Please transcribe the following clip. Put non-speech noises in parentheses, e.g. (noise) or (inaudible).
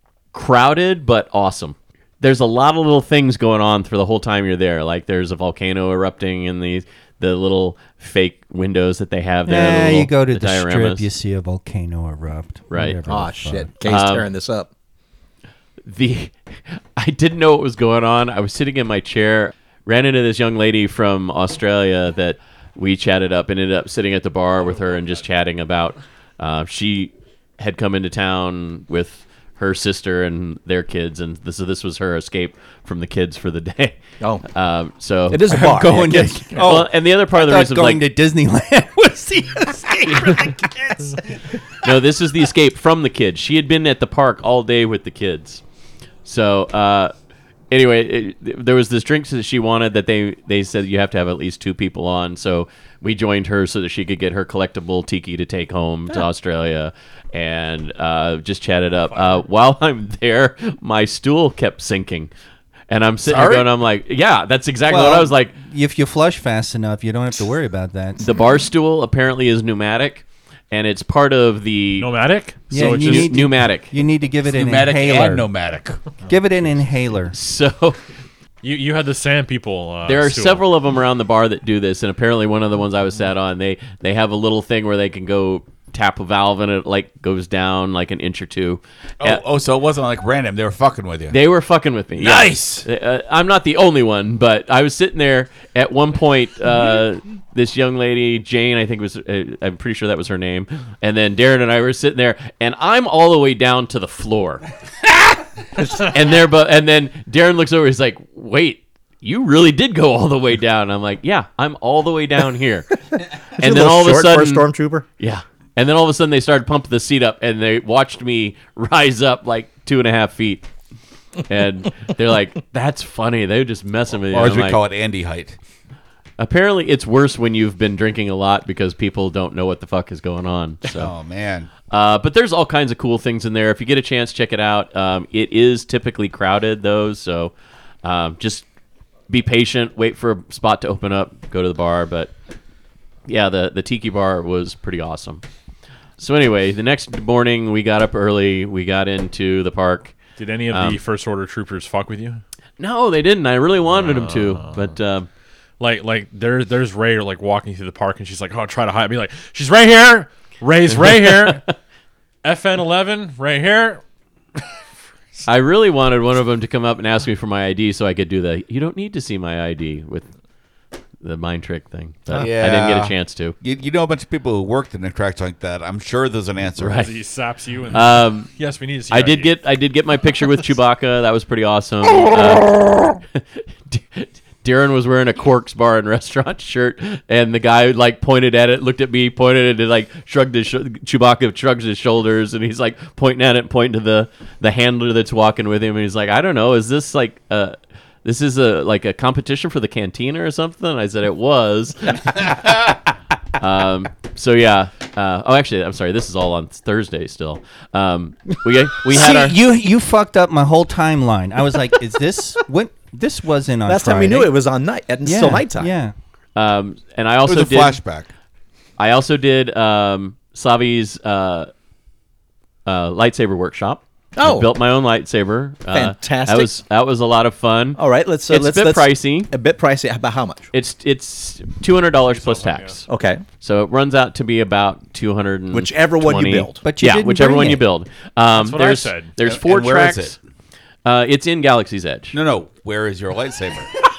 crowded but awesome. There's a lot of little things going on for the whole time you're there. Like there's a volcano erupting in the the little fake windows that they have there. the Yeah, little- you go to the, dioramas. strip, you see a volcano erupt. Right. Whatever Oh the fuck. shit, Kay's tearing this up. the (laughs) I didn't know what was going on. I was sitting in my chair, ran into this young lady from Australia that we chatted up and ended up sitting at the bar with her and just chatting about. Uh, she had come into town with her sister and their kids, and this, so this was her escape from the kids for the day. (laughs) Oh. um, so (laughs) It is a bar. Going Yeah, to, Oh, well, and the other part of the thought reason, was, like, going to Disneyland (laughs) was the escape from the kids. no, this is the escape from the kids. She had been at the park all day with the kids. So uh, anyway, it, th- there was this drink that she wanted that they they said you have to have at least two people on. So we joined her so that she could get her collectible tiki to take home to Australia and uh, just chat it up. Uh, while I'm there, my stool kept sinking. And I'm sitting there Sorry? going, I'm like, yeah, that's exactly what I was like. if you flush fast enough, you don't have to worry about that. The bar stool apparently is pneumatic, and it's part of the Nomadic. Yeah, so you it's pneu- just need- pneumatic. you need to give it an Nomadic inhaler. and nomadic. give it an inhaler. So (laughs) you, you had the sand people. Uh, there are stool. several of them around the bar that do this, and apparently one of the ones I was sat on, they they have a little thing where they can go tap a valve and it like goes down like an inch or two. Oh, Uh, oh, so it wasn't like random. They were fucking with you. They were fucking with me. yeah. Nice. Uh, I'm not the only one, but I was sitting there at one point. Uh, this young lady, Jane, I think was, uh, I'm pretty sure that was her name. And then Darren and I were sitting there, and I'm all the way down to the floor. and there, but and then Darren looks over. He's like, "Wait, you really did go all the way down." And I'm like, "Yeah, I'm all the way down here." and then little all of a short for sudden, stormtrooper. yeah. And then all of a sudden, they started pumping the seat up, and they watched me (laughs) rise up like two and a half feet. And they're like, "That's funny." They were just messing with you. or as I'm we like, call it, Andy height. Apparently, it's worse when you've been drinking a lot because people don't know what the fuck is going on. So, Oh man, uh, but there's all kinds of cool things in there. If you get a chance, check it out. Um, it is typically crowded though, so um, just be patient. Wait for a spot to open up. Go to the bar, but yeah, the the tiki bar was pretty awesome. So anyway, the next morning we got up early. We got into the park. Did any of the first order troopers fuck with you? No, they didn't. I really wanted them to, but um, Like like there there's Ray like walking through the park and she's like oh try to hide me like she's right here Ray's (laughs) right here FN eleven right here I really wanted one of them to come up and ask me for my ID so I could do the. You don't need to see my ID with the mind trick thing. But I didn't get Yeah. a chance to. you, you know a bunch of people who worked in attractions like that. I'm sure there's an answer. Right. he slaps you and Um, yes we need to see I your did ID." get I did get my picture (laughs) with Chewbacca. That was pretty awesome. Uh, (laughs) D- Darren was wearing a Corks Bar and Restaurant shirt, and the guy like pointed at it, looked at me, pointed at it, like shrugged his sh- Chewbacca shrugs his shoulders, and he's like pointing at it, pointing to the the handler that's walking with him, and he's like, I don't know, is this like uh this is a like a competition for the cantina or something? I said it (laughs) was. Um, so yeah. Uh, oh, actually, I'm sorry. This is all on Thursday still. Um, we we had See, our you you fucked up my whole timeline. I was like, is (laughs) this what this wasn't on Last time we knew Friday. it was on night, and yeah, still nighttime. Yeah. um, and I It was also a did flashback. I also did um, Savi's uh, uh, lightsaber workshop. Oh. I built my own lightsaber. Uh, Fantastic. that was that was a lot of fun. All right, let's. Uh, It's a let's, bit let's- pricey. A bit pricey. About how much? It's it's two hundred dollars plus tax. Okay. So it runs out to be about two hundred and Whichever one you build. But you yeah, didn't whichever bring one it. you build. Um, That's what I there's, said. There's And- four and where is tracks. Uh, it's in Galaxy's Edge. No, no. Where is your (laughs) lightsaber?